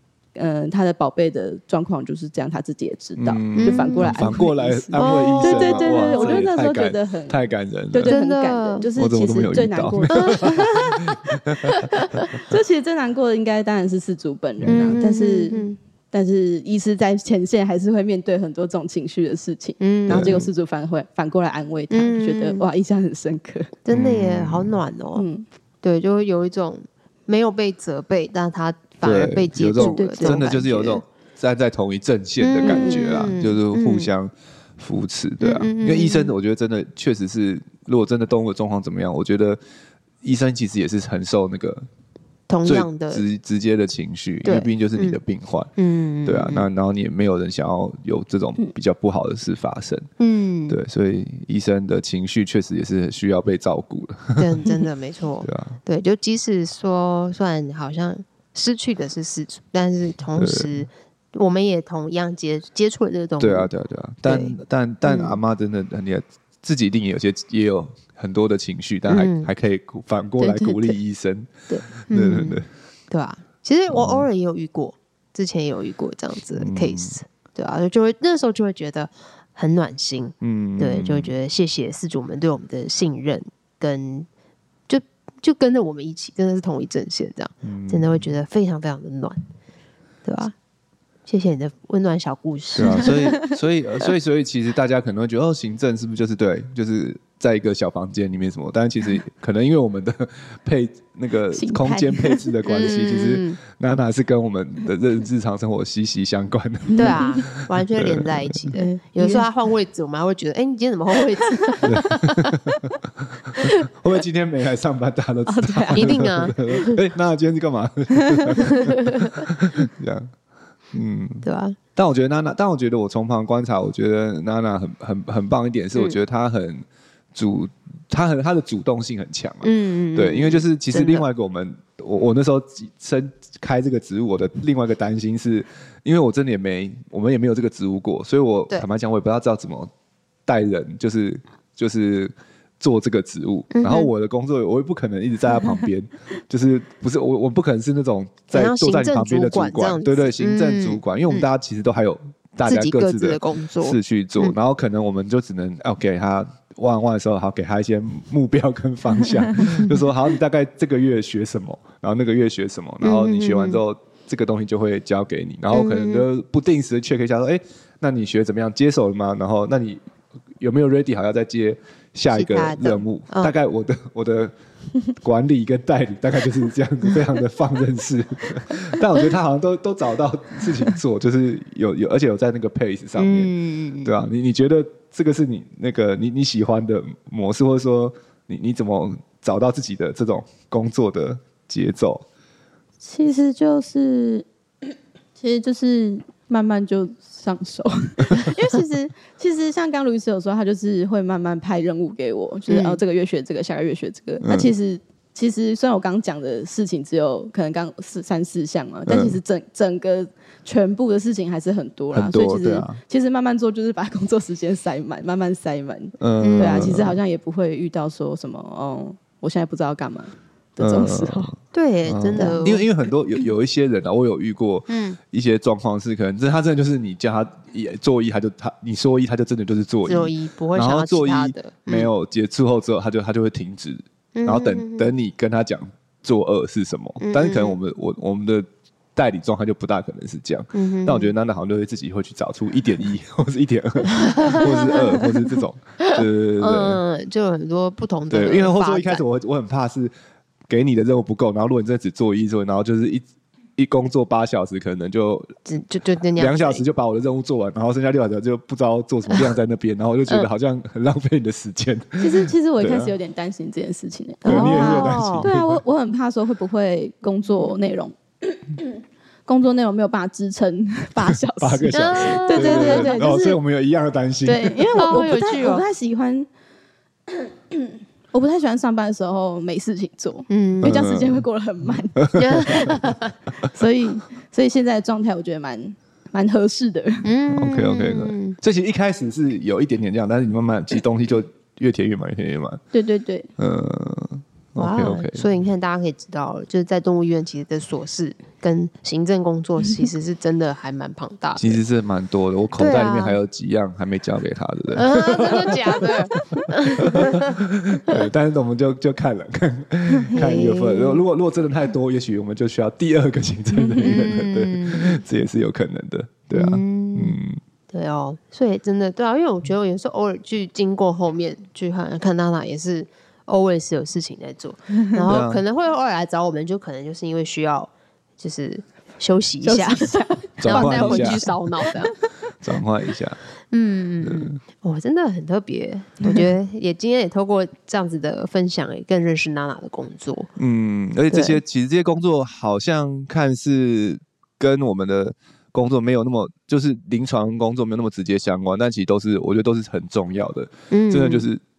嗯，他的宝贝的状况就是这样，他自己也知道，嗯就反过来安慰反过来医师安慰医生嘛，啊哦对对对哇对对，我这就也那时太候感觉得很太感人了，对对，真很的感人。就是我怎么其都没实有最遇难到 过的， 就其实最难过的应该当然是事主本人啊，嗯，但是嗯但是医师在前线还是会面对很多这种情绪的事情，嗯然后结果事主反回反过来安慰他，嗯就觉得哇印象很深刻，真的也好暖哦。嗯，对，就会有一种没有被责备，但他反而对被接有这住种了，对这种真的就是有感这觉种站在同一阵线的感觉啦，嗯就是互相扶持，对啊。嗯嗯嗯因为医生，我觉得真的确实是，如果真的动物的状况怎么样，我觉得医生其实也是很受那个同最样的，直直接的情绪，因对为毕竟就是你的病患，嗯，对啊。那然后你也没有人想要有这种比较不好的事发生，嗯，对，所以医生的情绪确实也是需要被照顾的， 真真的没错，对啊。对，就即使说算好像失去的是失主，但是同对时我们也同样接接触了这个东西。对啊，，对啊，对啊。但但但嗯阿妈真的很厉害，自己一定也有些也有很多的情绪，但还、嗯还可以鼓反过来对对鼓励对医生。对对对对，对啊。其实我嗯偶尔也有遇过，之前也有遇过这样子的 case，、对啊，就会那时候就会觉得很暖心，嗯，对，就会觉得谢谢饲主们对我们的信任跟就就跟着我们一起，真的是同一阵线，这样、嗯真的会觉得非常非常的暖，对吧、谢谢你的温暖小故事，对啊，所以所以呃所以所以，其实大家可能会觉得哦，行政是不是就是对，就是在一个小房间里面什么？但其实可能因为我们的配那个形态空间配置的关系，其实嗯娜娜是跟我们的日日常生活息息相关 的。对啊，完全连在一起的嗯。有时候他换位置，我们还会觉得，哎、你今天怎么换位置？会不会今天没来上班，大家都知道？ 一定啊，哎，娜娜今天是干 嘛？ 这样，嗯。对吧、但我觉得娜娜，但我觉得我从旁观察，我觉得娜娜很很很棒一点是，嗯我觉得她很主，她很她的主动性很强、啊。嗯，对，因为就是其实真的另外一个我们，我我那时候升开这个职务，我的另外一个担心是，因为我真的也没我们也没有这个职务过，所以我对坦白讲，我也不知道怎么带人，就是就是。做这个职务，嗯哼然后我的工作我也不可能一直在他旁 边，就是不是我我不可能是那种在好像坐在你行政旁边的主管这样子对对，行政嗯主管，因为我们大家其实都还有大自家己各各自自的的工作，是去做嗯，然后可能我们就只能要给他万万的时候，好给他一些目标跟方向， 就说好，你大概这个月学什么，然后那个月学什嗯么，然后你学完之后，这个东西就会交给你，然后可能嗯就不定时 check 一下说，哎，那你学怎么样，接手了吗？然后那你有没有 ready 好要再接下一个其他的任务。嗯大概我的 我的管理跟代理大概就是这样子，非常的放任 式。但我觉得他好像都都找到事情做，就是有有，而且有在那个 pace 上面，嗯，对啊，你你觉得这个是你那个你你喜欢的模式，或者说你你怎么找到自己的这种工作的节奏？其实就是，其实就是慢慢就上手， 因为其实其实像刚卢医师有说，他就是会慢慢派任务给我，就是、嗯哦这个月学这个，下个月学这个。嗯那其实其实虽然我刚讲的事情只有可能刚四三四项嘛，但其实整、整个全部的事情还是很多啦，嗯很多所以其实、对啊其实慢慢做就是把工作时间塞满，慢慢塞满。嗯，对啊，其实好像也不会遇到说什么哦，我现在不知道干嘛的嗯这种时候。对，真的，因为因为很多有有一些人啊，我有遇过，嗯一些状况是可能这他真的就是你叫他也做一，他就他你说一，他就真的就是做一，只有一不会然想后要做其一他的，嗯没有结束后之后，他就他就会停止，然后等、等你跟他讲做二是什么，嗯但是可能我们我我们的。代理状态就不大可能是这样，嗯但我觉得娜娜好像就会自己会去找出一点一，或是一点二，或是二，或是这种，对对对对对，嗯，就有很多不同的发对，展，因为或者说一开始我我很怕是给你的任务不够，然后如果你真的只做一做，然后就是一一工作八小时，可能就只就就那样两小时就把我的任务做完，然后剩下六小时就不知道做什么，晾在那边，然后我就觉得好像很浪费你的时间。 其实其实我一对啊开始有点担心这件事情、欸，对，你也是有担哦心。对啊，我我很怕说会不会工作内 容，工作内容没有办法 支撑八小八时个。小时，啊对对对对哦，就是所以我们有一样的担心。对，因为哦我我有不太趣哦我不太 喜欢，我不太喜欢上班的时候没事情做，因嗯为这样时间会过得很慢，嗯 所以所以现在的状态我觉得蛮蛮合适的。嗯 OK OK OK，这其实一开始是有一点点这样，但是你慢慢其实东西就越填越满，越填越满。对对对，嗯哇，OK OK，所以你看，大家可以知道了，就是在动物医院其实的琐事跟行政工作其实是真的还蛮庞大的。其实是蛮多的，我口对袋啊里面还有几样还没交给他，对不对？嗯，真的假的？对，但是我们就就看了看看月份，如果如果如果真的太多，也许我们就需要第二个行政人员了。对， 这也是有可能的，对啊，嗯，对哦，所以真的对啊，因为我觉得我有时候偶尔去经过后面去看看娜娜也是 always 有事情在 做，然对后啊可能会偶尔来找我们，就可能就是因为需要就是休息一 下，然 转后再换回一去下，烧脑这样。 转换一下，嗯，嗯哇，真的很特别，我觉 得也今天也透过这样子的分享，也更认识娜娜的工作。嗯，而且这对些其实这些工作好像看似跟我们的工作没有那么，就是临床工作没有那么直接相关，但其实都是我觉得都是很重要的，嗯，真的就是